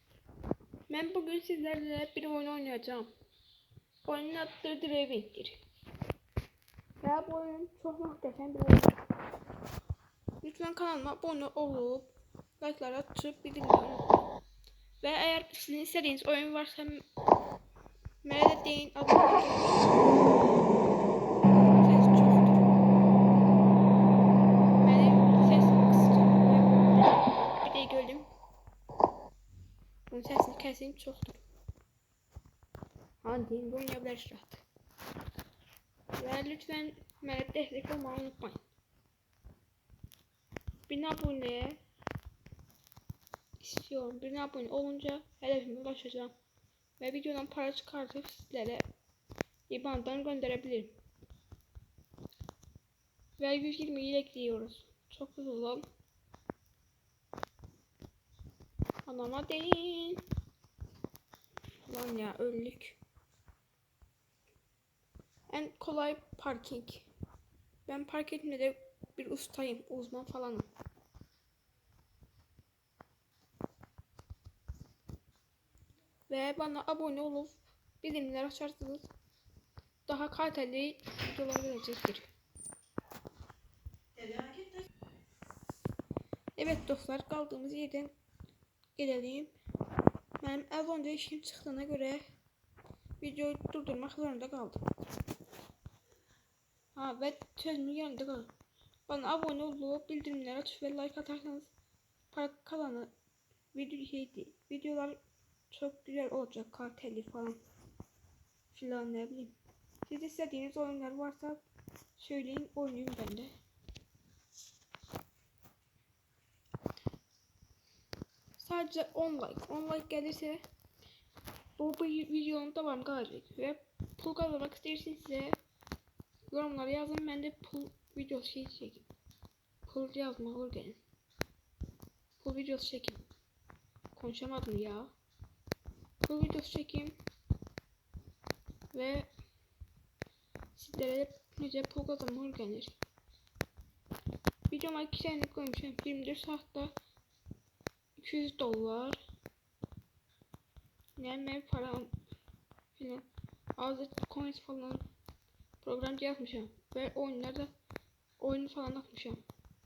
Mən bugün sizlerle bir oyun oynayacağım. Oyunun adı Driving'dir. Ve bu oyun çok muhteşem bir oyun. Lütfen kanalıma abone olup like'lar atıp bildirimleri. Ve eğer sizin istediğiniz oyun varsa mənə də deyin abone olun. Bunun səsini kəsim çoxdur. Hadi indi oynaya rahat. Və lütfen mənə dəstək olmağı unutmayın. Bin abuneye istiyorum. Bin abone olunca hedefime ulaşacağım. Ve videodan para çıkartıp sizlere IBAN'dan gönderebilirim. Ve 120 ile ekliyoruz. Çok güzel Anama değil. Lan ya öldük. En kolay parking. Ben park etmede bir ustayım, uzman falanım. Ve bana abone olup bildirimler açarsanız daha kaliteli videolar gelecektir. Evet dostlar kaldığımız yerden gelelim. Benim az önce işim çıktığına göre videoyu durdurmak zorunda kaldım. Ha ve sözümün yanında kalın. Bana abone olup bildirimleri aç ve like atarsanız para kalanı video şeydi. Videolar çok güzel olacak kaliteli falan. Filan ne bileyim. Siz istediğiniz oyunlar varsa söyleyin oynayayım ben de. Sadece 10 like. 10 like gelirse bu, videonun devamı gelecek. Ve pul kazanmak isterseniz yorumlara yazın. Ben de pul videosu şey çekeyim. Pul yazma olur gelin. Pul videosu çekeyim. Konuşamadım ya. Pul videosu çekeyim. Ve sizlere nece pul kazanma olur gelir. Videoma 2 tane koymuşum. 24 saatte 200 dolar. Yani param filan. Azı coins falan programcı yapmışım. Ve oyunlarda oyun falan atmışım.